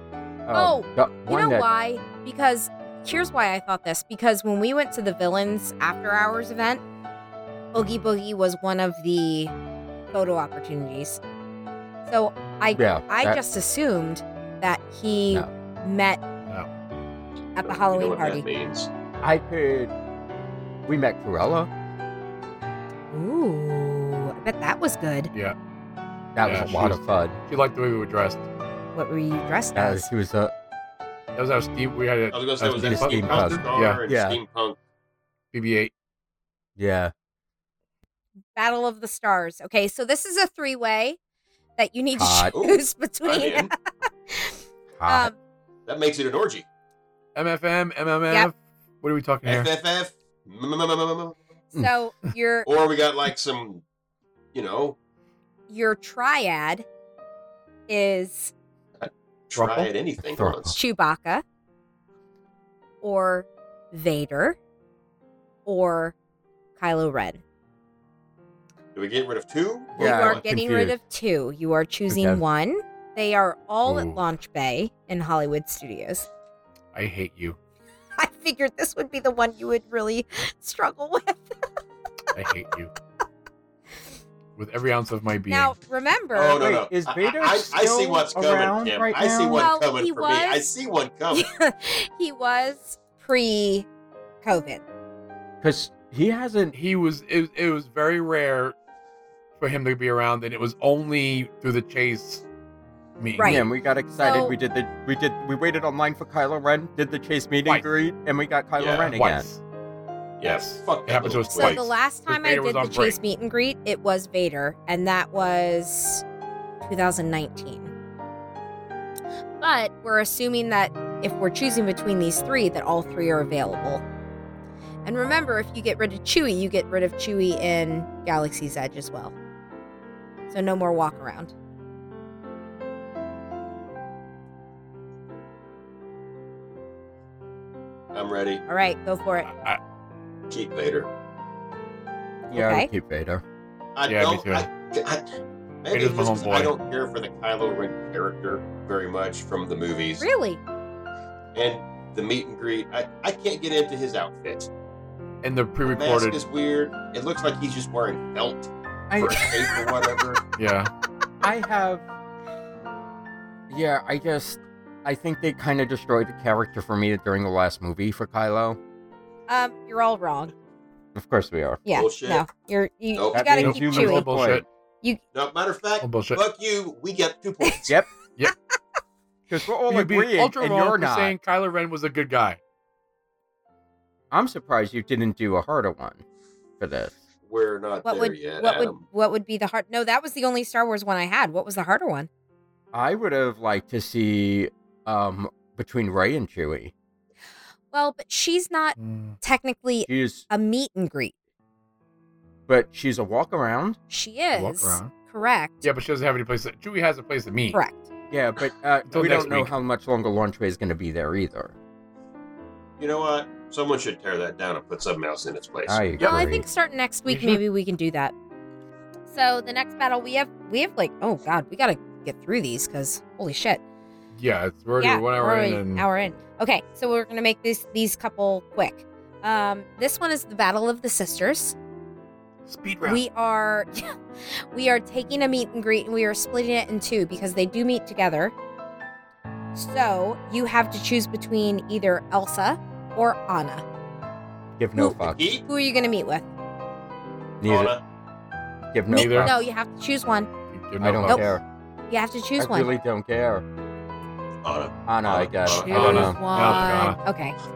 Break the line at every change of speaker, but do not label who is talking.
um,
Oh,
the
You
one
know
that-
why? Because here's why I thought this because when we went to the villains after hours event, Oogie Boogie was one of the photo opportunities. So I
Yeah.
I
that-
just assumed that he
No.
met at the Halloween
you know what
party.
That means.
I could. We met Cruella.
Ooh, I bet that was good.
That
Yeah,
was
she
a lot
was-
of fun.
She liked the way we were dressed.
What were you dressed
Yeah,
as?
she was a.
That was our steam. We had a
I was going to say, was that
That's
steampunk
steampunk.
star
Yeah.
and
Yeah.
steampunk?
BB-8.
Yeah.
Battle of the Stars. Okay, so this is a three way that you need to
Hot.
choose
I
between. Um,
mean,
Hot.
that makes it an orgy.
MFM, MMF.
Yep.
What are we talking here?
FFF. mm,
so your
Or we got like some, you know,
your triad is
try
Thruple?
at anything
Thruple.
once.
Chewbacca or Vader or Kylo Ren.
Do we get rid of two? or
Yeah,
you are
I'm
one?
getting rid of two. You are choosing
Okay.
one. They are all at
Ooh.
Launch Bay in Hollywood Studios.
I hate you.
I figured this would be the one you would really struggle with.
I hate you. With every ounce of my being.
Now, remember,
Oh no,
Wait,
no.
is
I-
Vader
I, I, I see
still
what's coming,
around
Kim.
right
I see
now?
one
Well, he
coming for me. I
was-
see one coming.
he was pre COVID. Um,
Because he hasn't.
he was it, was- it was very rare for him to be around and it was only through the chase meeting.
Right.
Yeah, and we got excited.
So-
we did the. We did. We waited online for Kylo Ren. Did the chase meet
Twice.
and greet, and we got Kylo
Yeah,
Ren again.
Twice.
Yes. Fuck
It
that
happened to
little
us
So
place.
the
Twice.
last time I
Vader was
did the
on
Chase
break.
meet and greet, it was Vader, and that was 2019. But we're assuming that if we're choosing between these three, that all three are available. And remember, if you get rid of Chewie, you get rid of Chewie in Galaxy's Edge as well. So no more walk around.
I'm ready.
All right, go for it.
I,
Keep Vader.
Yeah,
Okay.
we keep Vader.
I
Yeah, me
don't.
too.
I, I, maybe
Vader's
just
my
'cause
homeboy.
I don't care for the Kylo Ren character very much from the movies
Really?
and the meet and greet. I, I can't get into his outfit.
and
The
the
mask
pre-recorded
is weird. It looks like he's just wearing felt or
I
tape or whatever.
yeah
I have. Yeah, I just. I think they kind of destroyed the character for me during the last movie for Kylo.
Um, you're all wrong.
Of course we are.
Yeah,
Bullshit.
no, you're you,
Nope.
you
That
gotta
means
keep
you lose
Chewie.
the point.
Bullshit.
No, matter of fact,
oh bullshit
fuck you. We get two points.
Yep.
Yep.
Because we're all
You'd be
agreeing,
ultra
and
wrong
you're
for
not.
saying Kylo Ren was a good guy
I'm surprised you didn't do a harder one for this.
We're not
What
there
would
yet,
what would
Adam.
what would be the hard? No, that was the only Star Wars one I had. What was the harder one?
I would have liked to see um between Ray and Chewie.
Well, but she's not
Mm.
technically
She's
a meet and greet.
but she's a walk around.
She
Walk
is
uh-huh.
around.
correct.
yeah but she doesn't have any place to, Chewie has a place to meet
Correct.
Yeah, but uh,
Until
we
next
don't know
week.
how much longer Launchway is going to be there either.
You know what? Someone should tear that down and put something else in its place.
I agree.
Well, I think starting next week,
Mhm.
maybe we can do that. So the next battle we have, we have like, oh god, we gotta get through these because holy shit.
yeah it's, we're already
yeah,
one hour
we're
in
already
and
hour in. Okay, so we're gonna make this these couple quick. Um, this one is the Battle of the Sisters.
speed round
We are we are taking a meet and greet and we are splitting it in two because they do meet together. So you have to choose between either Elsa or Anna.
give no
Who-
fuck.
Eat,
Who are you gonna meet with?
Neither.
Anna.
Give no
Neither.
fuck.
No, you have to choose one.
Give no
I don't
fucks.
care.
You have to choose
I
one.
really don't care.
Anna.
Anna, I guess.
Choose
I don't know.
one.
No, it's
Okay.